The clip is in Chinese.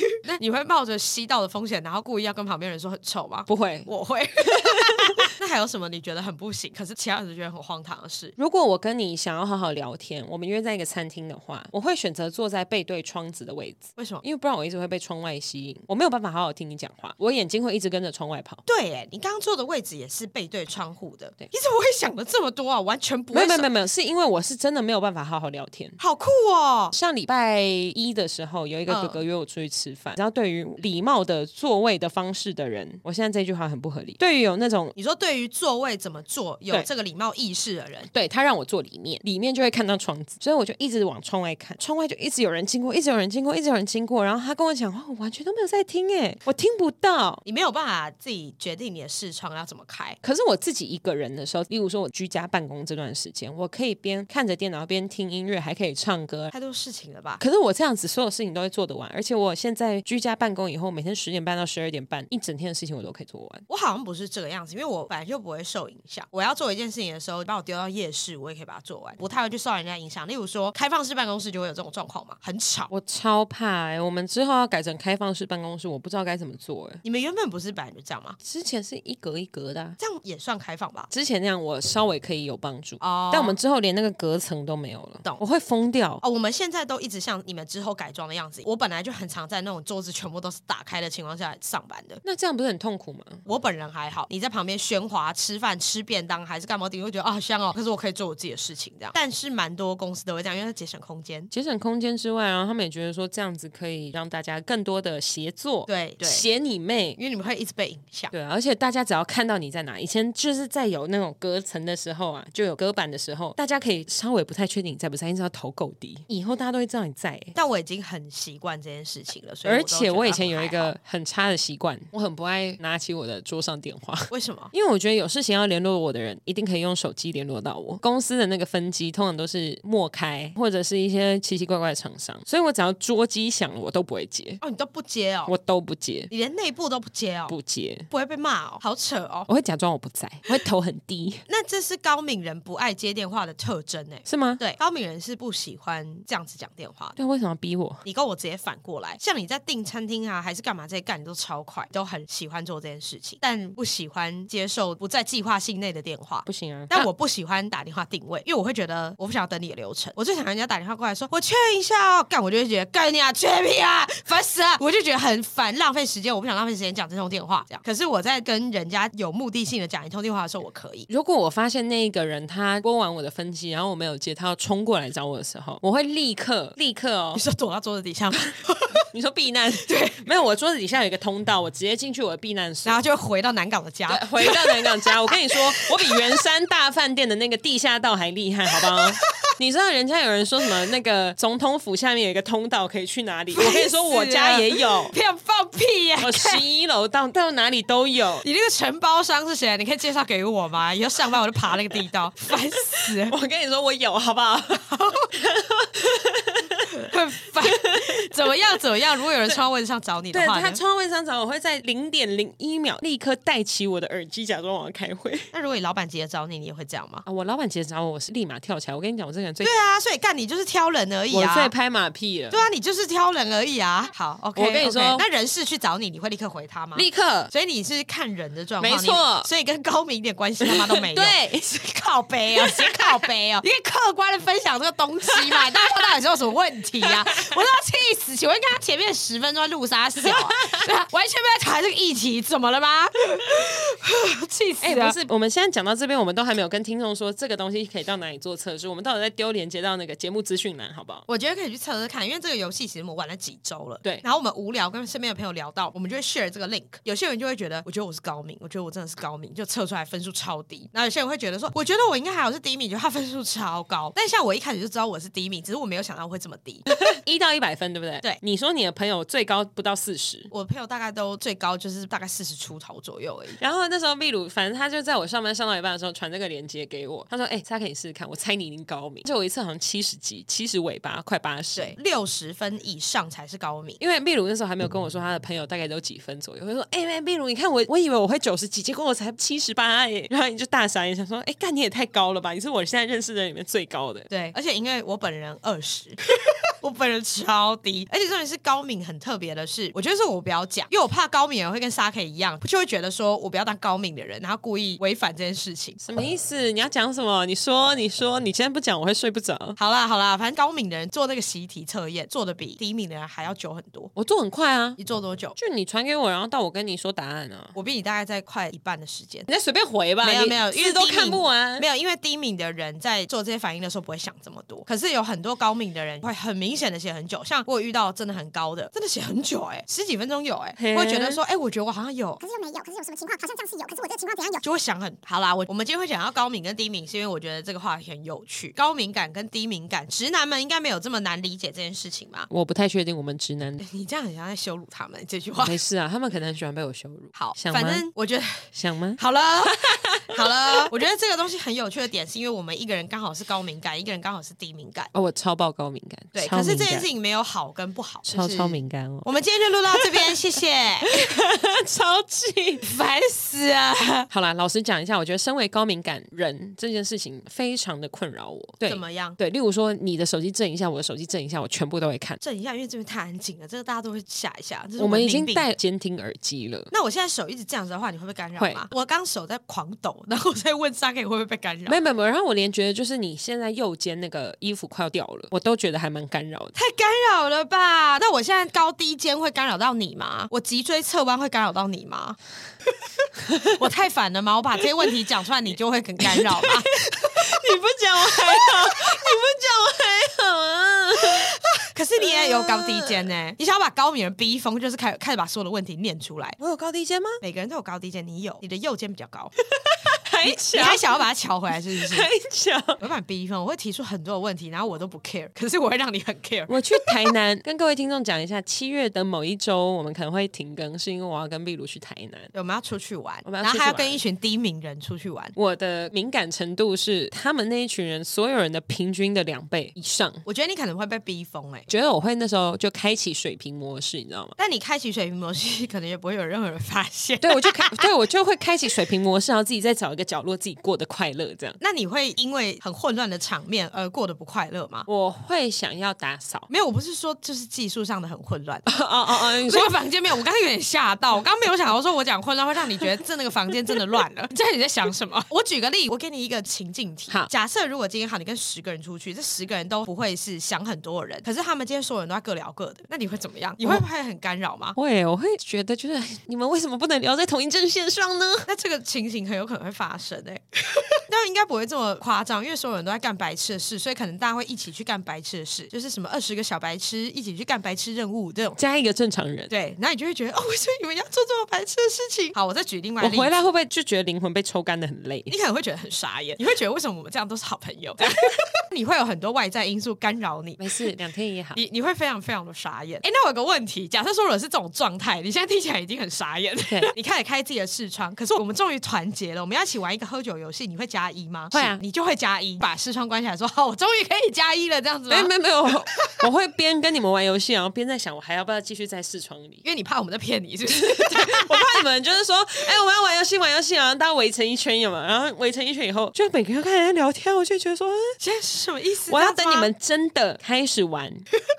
那你会冒着吸到的风险，然后故意要跟旁边人说很臭吗？不 会。我会。那还有什么你觉得很不行，可是其他人觉得很荒唐的事？如果我跟你想要好好聊天，我们约在一个餐厅的话，我会选择坐在背对窗子的位置，为什么？因为不然我一直会被窗外吸引，我没有办法好好听你讲话，我眼睛会一直跟着窗外跑。对，哎，你刚刚坐的位置也是背对窗户的，对你怎么会想的这么多啊？完全不没会有想，没有没有没有，是因为我是真的没有办法好好聊天。好酷哦！上礼拜一的时候，有一个哥哥约我出去吃饭。然后对于礼貌的座位的方式的人，我现在这句话很不合理。对于有那种你说对于座位怎么坐有对这个礼貌意识的人，对他让我坐里面，里面就会看到窗子，所以我就一直往窗外看，窗外就一直有人经过，一直有人经过，一直有人经过。然后他跟我讲话，我完全都没有在听，哎，我听不到。你没有办法自己决定你的视窗要怎么开。可是我自己一个人的时候，例如说我居家办公这段时间，我可以边看着电脑边听音乐，还可以唱歌，太多事情了吧？可是我这样子所有事情都会做得完，而且我现在居家办公以后，每天十点半到十二点半，一整天的事情我都可以做完。我好像不是这个样子，因为我本来就不会受影响。我要做一件事情的时候，把我丢到夜市，我也可以把它做完，不太会去受人家影响。例如说，开放式办公室就会有这种状况嘛，很吵。我超怕、欸，我们之后要改成开放式办公室，我不知道该怎么做、欸。你们原本不是本来就这样吗？之前是一格一格的啊、这样也算开放吧？之前那样我稍微可以有帮助，哦但我们之后连那个隔层都没有了，懂我会疯掉。哦，我们现在都一直像你们之后改装的样子。我本来就很常在那种桌子全部都是打开的情况下上班的。那这样不是很痛苦吗？我本人还好，你在旁边喧哗、吃饭、吃便当还是干嘛，顶多觉得啊香哦，可是我可以做我自己的事情这样。但是蛮多公司都会这样，因为它节省空间。节省空间之外，然后他们也觉得说这样子可以让大家更多的协作，对对，协你妹，因为你们会一直被影响。对，而且大家只要看到你在哪，以前就是在有那种隔层的时候啊，就有隔板的时候，大家可以稍微不太确定你在不在，你只要头够低，以后大家都会知道你在、欸。但我已经很习惯这件事情了，所以而都觉且得我以前有一还个好很差的习惯，我很不爱拿起我的桌上电话。 为什么？因为我觉得有事情要联络我的人，一定可以用手机联络到我。公司的那个分机通常都是陌开或者是一些奇奇怪怪的厂商，所以我只要桌机响了，我都不会接，哦，你都不接哦，我都不接，你连内部都不接哦，不接，不会被骂哦，好扯哦。我会假装我不在，我会头很低，那这是高敏人不爱接电话的特征哎，是吗？对，高敏人是不喜欢这样子讲电话的。对，为什么要逼我？你跟我直接反过来，像你在订餐厅啊，还是干嘛这些干，你都超快，都很喜欢做这件事情，但不喜欢接受不在计划性内的电话不。 行啊。但我不喜欢打电话定位，因为我会觉得我不想要等你的流程。我最想人家打电话过来说：“我确认一下哦。”干，我就会觉得干你啊，确认啊，烦死了！我就觉得很烦，浪费时间，我不想浪费时间讲这通电话。这样，可是我在跟人家有目的性的讲一通电话的时候，我可以。如果我发现那一个人他播完我的分析，然后我没有接，他要冲过来找我的时候，我会立刻立刻哦你，说躲到桌子底下吗，你说避难 对，没有，我桌子底下有一个通道，我直接进去我的避难所然。后就会回到南港的家对。回到南港家，我跟你说，我比圆山大饭店的那个地下道还厉害，好不 好？你知道人家有人说什么？那个总统府下面有一个通道可以去哪里？我跟你说，我家也有，骗放屁呀、我十一楼到到哪里都有。你那个承包商是谁啊？你可以介绍给我吗？以后上班我就爬那个地道，烦死了，我跟你说，我有，好不好？很烦。 怎么样？怎么样？如果有人穿到位置上找你的对话他呢，穿问商场，我会在零点零一秒立刻戴起我的耳机，假装我要开会那如果你老板直接找你，你也会这样吗？啊！我老板直接找我，我是立马跳起来。我跟你讲，我这个人最、对啊，所以干你就是挑人而已我啊。最拍马屁了，对啊，你就是挑人而已啊。好，OK，我跟你 OK 说那人事去找你，你会立刻回他吗？啊立刻所以你是看人的状况，没错你所以跟高明一点关系他妈都没有。对是靠背 哦，是靠背哦，你可以客观的分享这个东西嘛？大家说到底是有什么问题 啊？我都要气死！请问刚刚前面十分钟在录啥小啊？对啊，完全没有谈这个议题，怎么了吗？ 气死啊哎、了！不是，我们现在讲到这边，我们都还没有跟听众说这个东西可以到哪里做测试，我们到底在丢连接到那个节目资讯栏，好不 好？我觉得可以去测试看，因为这个游戏其实我们玩了几周了。对然后我们无聊跟身边的朋友聊到，我们就会 share 这个 link。有些人就会觉得，我觉得我是高明，我觉得我真的是高明，就测出来分数超低。然后有些人会觉得说，我觉得我应该还好是第一名，就他分数超高。但像我一开始就知道我是第一名，只是我没有想到会这么低。一到一百分，对不对？对你说你的朋友最高不到四十。我朋友大概都最高就是大概四十出头左右而已。然后那时候秘鲁，反正他就在我上班上到一半的时候传这个链接给我，他说：“哎、他可以试试看，我猜你一定高明。”就我一次好像七十几，七十尾巴，快八十。对，六十分以上才是高明。因为秘鲁那时候还没有跟我说他的朋友大概都几分左右，他说：“哎、欸，秘鲁，你看我，我以为我会九十几，结果我才七十八哎。”然后你就大傻眼，想说：“哎、干你也太高了吧？你是我现在认识的人里面最高的。”对，而且因为我本人二十。我本人超低，而且重点是高敏很特别的是，我觉得是我不要讲，因为我怕高敏的人会跟沙 K 一样，就会觉得说我不要当高敏的人，然后故意违反这件事情。什么意思？你要讲什么？你说，你说，你今天不讲我会睡不着。好啦好啦，反正高敏的人做那个习题测验做的比低敏的人还要久很多。我做很快啊，你做多久？就你传给我，然后到我跟你说答案啊。我比你大概在快一半的时间。你再随便回吧，没有你没有，因为字都低敏看不完没。有，因为低敏的人在做这些反应的时候不会想这么多，可是有很多高敏的人会很明显的写很久，像我有遇到真的很高的，真的写很久哎、十几分钟有哎、嘿我会觉得说哎、我觉得我好像有可。是又没有，可是有什么情况？好像这样是有，可是我这个情况怎样有？就会想很好啦，我我们今天会讲到高敏跟低敏，是因为我觉得这个话题很有趣。高敏感跟低敏感，直男们应该没有这么难理解这件事情吧？ 我不太确定我们直男你这样很像在羞辱他们这句话。没事啊，他们可能很喜欢被我羞辱。好，想反吗正我觉得想吗？好了，好了，我觉得这个东西很有趣的点，是因为我们一个人刚好是高敏感，一个人刚好是低敏感。哦，我超爆高敏感，对，超可是敏这感件事情没有好跟不好，超就是超。敏感哦，我们今天就录到这边，谢谢， 超 气。烦死 啊！好啦，老实讲一下，我觉得身为高敏感人这件事情非常的困扰我。对怎，么样？对，例如说你的手机震一下，我的手机震一下，我全部都会看。整一下，因为这边太安静了，这个大家都会吓一吓。这是我们文已明经病戴监听耳机了。那我现在手一直这样子的话，你会被干扰会吗？我刚手在狂抖，然后我在问沙克会不会被干扰没？有没有没有，然后我连觉得就是你现在右肩那个衣服快要掉了，我都觉得还蛮干 扰的。太干扰了吧？那我现在高低肩会干扰到你吗？我脊椎侧弯会干扰到你吗？ 我太烦了吗？我把这些问题讲出来，你就会很干扰吗？ 你不讲我还好，你不讲我还好啊。可是你也有高低肩呢、你想要把高敏人逼疯，就是开开始把所有的问题念出来。我有高低肩吗？每个人都有高低肩，你有，你的右肩比较 高，还你巧还想要把它瞧回来，是不是？还巧。我会把你逼疯，我会提出很多的问题，然后我都不 care，可是我会让你很 care。我去台南，跟各位听众讲一下，七月的某一周我们可能会停更，是因为我要跟秘鲁去台南。我们要出去玩，我们要然后出去还要玩跟一群低敏人出去玩。我的敏感程度是他们那一群人所有人的平均的两倍以上，我觉得你可能会被逼疯哎、欸觉得我会那时候就开启水平模式，你知道吗？但你开 启水平模式，可能也不会有任何人发现。 对，我就开，对我就会开启水平模式，然后自己再找一个角落自己过得快乐这样。 那你会因为很混乱的场面而过得不快乐吗？我会想要打扫没有，我不是说就是技术上的很混乱。哦哦哦，你你说说房间没有，我刚刚有点吓到，我刚刚没有想到说我讲混乱会让你觉得这那个房间真的乱 了。你知道你在想什么？我举个例，我给你一个情境题。好假设如果今天好，你跟十个人出去，这十个人都不会是想很多人，可是他们今天所有人都在各聊各的，那你会怎么样？你会不会很干扰吗？会，我会觉得就是你们为什么不能聊在同一阵线上呢？那这个情形很有可能会发生哎、 但应该不会这么夸张，因为所有人都在干白痴的事，所以可能大家会一起去干白痴的事，就是什么二十个小白痴一起去干白痴任务这种。加一个正常人，对，然后你就会觉得哦，为什么你们要做这么白痴的事情？好，我再举另外一个我例子回来会不会就觉得灵魂被抽干的很累？你可能会觉得很傻眼，你会觉得为什么我们这样都是好朋友？ 你会有很多外在因素干扰你。没事，两天也好。你你会非常非常的傻眼。哎、那我有个问题，假设说我是这种状态，你现在听起来已经很傻眼对， 你开始开自己的视窗，可是我们终于团结了，我们要一起玩一个喝酒游戏，你会加一吗？会啊是你就会加一，把视窗关起来说，好，我终于可以加一了，这样子吗没？没没有，我 我会边跟你们玩游戏，然后边在想我还要不要继续在视窗里。因为你怕我们在骗你，是 不是？我怕你们就是说，哎、我们要玩游戏，玩游戏，然后大家围成一圈，有吗？然后围成一圈以后，就每个人开始在聊天，我就觉 得说，嗯现在是什么意思？我要这等样你子吗们真的开始玩。